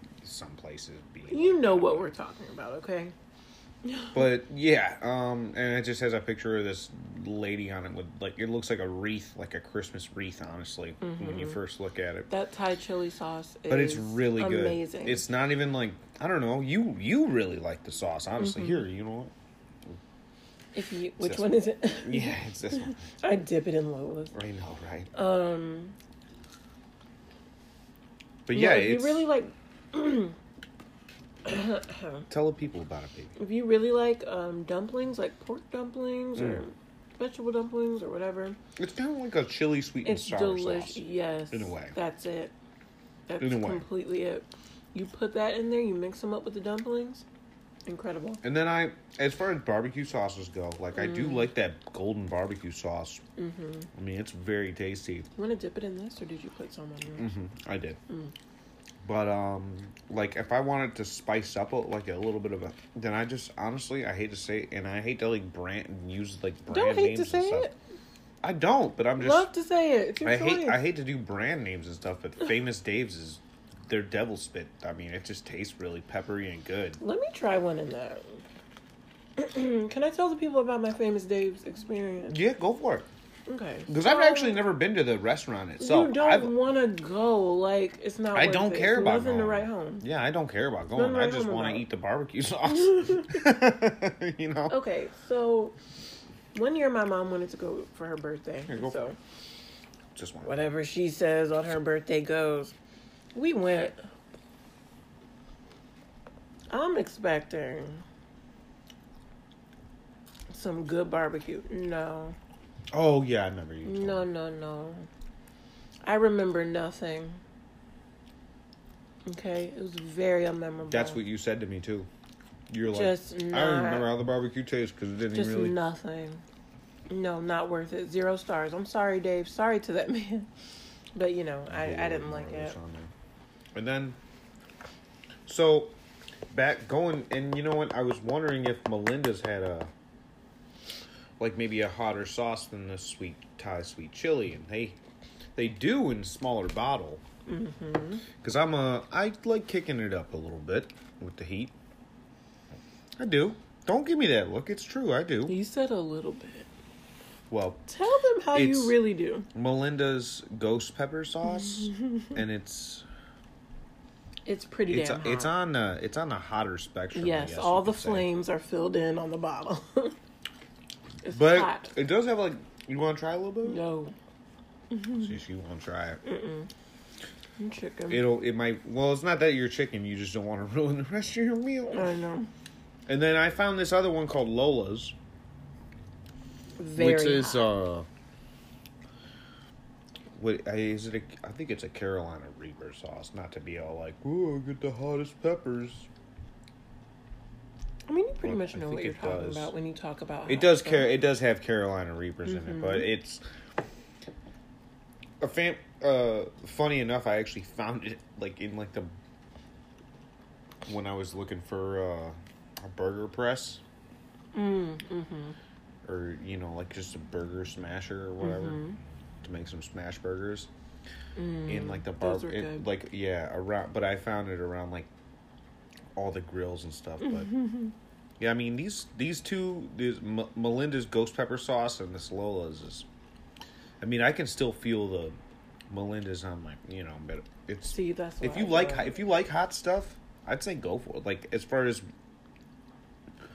some places be. You know what we're talking about, okay? But yeah, um, and it just has a picture of this lady on it with like it looks like a wreath, like a Christmas wreath, honestly, when you first look at it. Mm-hmm. That Thai chili sauce is But it's really good. amazing. It's not even like I don't know. You you really like the sauce, honestly. Mm-hmm. Here, you know what? if you which this one is it? Yeah, it's this one. I dip it in Lola's. I know, right? Um But no, yeah, if it's, you really like tell the people about it, baby. if you really like um dumplings, like pork dumplings or Mm. vegetable dumplings or whatever. It's kind of like a chili sweet and It's sour delicious. sauce. Yes. in a way. That's it. That's In a way. completely it. You put that in there, you mix them up with the dumplings. Incredible. And then I, as far as barbecue sauces go, like I Mm. do like that golden barbecue sauce. Mm-hmm. I mean, it's very tasty. You want to dip it in this, or did you put some on yours? hmm I did. But um, like if I wanted to spice up a, like a little bit of a, then I just honestly I hate to say, it, and I hate to like brand use like brand Don't hate names to and say stuff. it. I don't, but I'm just Love to say it. It's your I choice. hate I hate to do brand names and stuff. But Famous Dave's is their devil spit. I mean, it just tastes really peppery and good. Let me try one in that. Can I tell the people about my famous Dave's experience? Yeah, go for it. Okay. Because So, I've actually never been to the restaurant itself. you don't I've- want to go. Like it's not. I worth don't it. care It's about nothing to going. write home. Yeah, I don't care about nothing going. to I write just home want about. to eat the barbecue sauce. you know. Okay, so one year my mom wanted to go for her birthday. Here, go for so it. Just one. whatever she says on her birthday goes. We went. I'm expecting some good barbecue. No, Oh yeah, I remember you. told no, me. no, no. I remember nothing. Okay, it was very unmemorable. That's what you said to me too. You're like, Just I don't not- remember how the barbecue tastes because it didn't Just really. nothing. No, not worth it. Zero stars. I'm sorry, Dave. Sorry to that man. But you know, I, I didn't like it. And then, so back going, and you know what? I was wondering if Melinda's had a like maybe a hotter sauce than the sweet Thai sweet chili, and they they do in smaller bottle. Mm-hmm. Because I'm a I like kicking it up a little bit with the heat. I do. Don't give me that look. It's true. I do. You said a little bit. Well, Tell them how It's- you really do. Melinda's ghost pepper sauce, and it's It's pretty it's damn hot. it's on a, it's on a hotter spectrum. I yes, guess all you the could say. flames are filled in on the bottle. it's but it- hot. it does have like you want to try a little bit. No, See, she won't try it. I'm chicken. It'll it might well. It's not that you're chicken. You just don't want to ruin the rest of your meal. I know. And then I found this other one called Lola's, Very which is hot. uh. What I- is it? A, I think it's a Carolina Reaper sauce. Not to be all like, "Ooh, I get the hottest peppers." I mean, you pretty I much know think what you're it talking does. about when you talk about. It hot does sauce. care. It does have Carolina Reapers in it, but it's a fan. Uh, funny enough, I actually found it like in like the when I was looking for uh, a burger press, mm, mm-hmm. or you know, like just a burger smasher or whatever Mm-hmm. to make some smash burgers. in like the bar, Mm, those are it- good. like yeah, around. But I found it around like all the grills and stuff. But yeah, I mean these these two, these M- Melinda's ghost pepper sauce and this Lola's is. I mean, I can still feel the Melinda's on my, you know, but it's See, that's if what you I like love. hi- if you like hot stuff, I'd say go for it. Like as far as